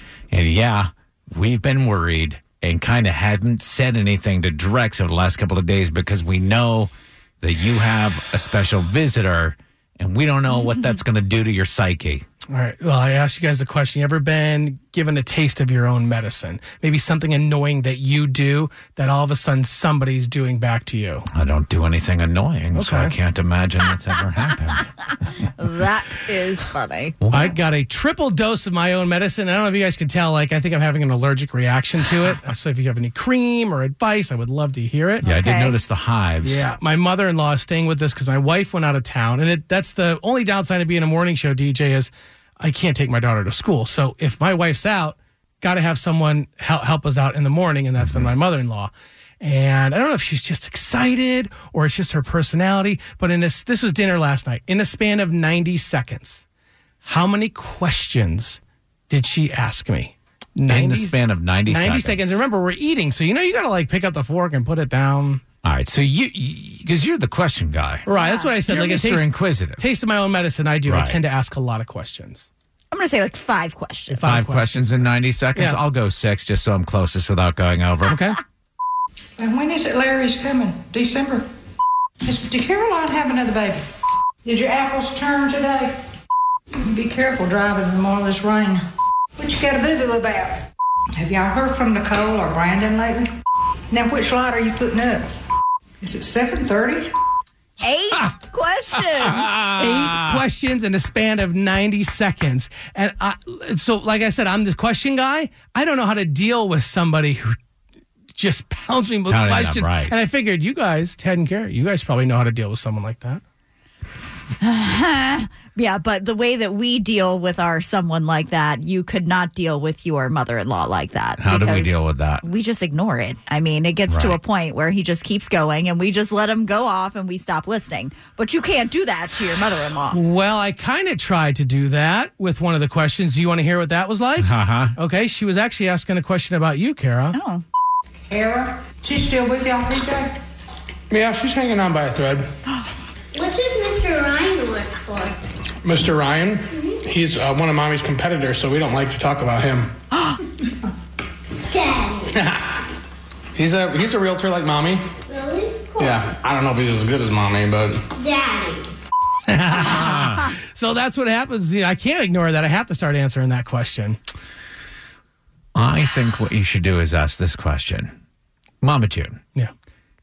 And yeah, we've been worried and kind of haven't said anything to Drex over the last couple of days because we know that you have a special visitor and we don't know what that's going to do to your psyche. All right. Well, I asked you guys the question. You ever been given a taste of your own medicine? Maybe something annoying that you do that all of a sudden somebody's doing back to you. I don't do anything annoying, so I Okay. can't imagine that's ever happened. That is funny. I got a triple dose of my own medicine. I don't know if you guys can tell. Like, I think I'm having an allergic reaction to it. So, if you have any cream or advice, I would love to hear it. Yeah, I did Okay. notice the hives. Yeah, my mother-in-law is staying with us because my wife went out of town, and it, that's the only downside of being a morning show DJ is I can't take my daughter to school. So if my wife's out, got to have someone help help us out in the morning, and that's been my mother-in-law. And I don't know if she's just excited or it's just her personality, but in this this was dinner last night. In a span of ninety seconds, how many questions did she ask me? 90, In the span of 90, 90 seconds. seconds. Remember, we're eating, so you know you got to like pick up the fork and put it down. All right, so you, because you, are the question guy. Right, that's what I said. You're like it Mr. takes Inquisitive. taste of my own medicine i do i Right. tend to ask a lot of questions I'm going to say like five questions. Five questions in 90 seconds. Yeah. I'll go six just so I'm closest without going over. okay And when is it Larry's coming? December. Is, did Caroline have another baby? Did your apples turn today? Be careful driving in all this rain. What you got a boo boo about? Have y'all heard from Nicole or Brandon lately? Now, which light are you putting up? Is it 7:30? Eight Ah. questions. eight questions in a span of 90 seconds and I, so like i said i'm the question guy i don't know how to deal with somebody who just pounds me with Pounding them, questions right. and i figured you guys ted and Garrett, you guys probably know how to deal with someone like that yeah, but the way that we deal with our someone like that, you could not deal with your mother in law like that. How do we because deal with that? We just ignore it. I mean, it gets to Right. a point where he just keeps going and we just let him go off and we stop listening. But you can't do that to your mother in law. well i kind of tried to do that with one of the questions do you want to hear what that was like Uh-huh. okay she was actually asking a question about you kara No. Era, she still with y'all, PJ? Yeah, she's hanging on by a thread. What does Mr. Ryan work for? Mr. Ryan, he's uh, one of mommy's competitors, so we don't like to talk about him. Daddy. He's a he's a realtor like mommy. Really? Cool. Yeah, I don't know if he's as good as mommy, but Daddy. So that's what happens. You know, I can't ignore that. I have to start answering that question. I think what you should do is ask this question Mama June, Yeah.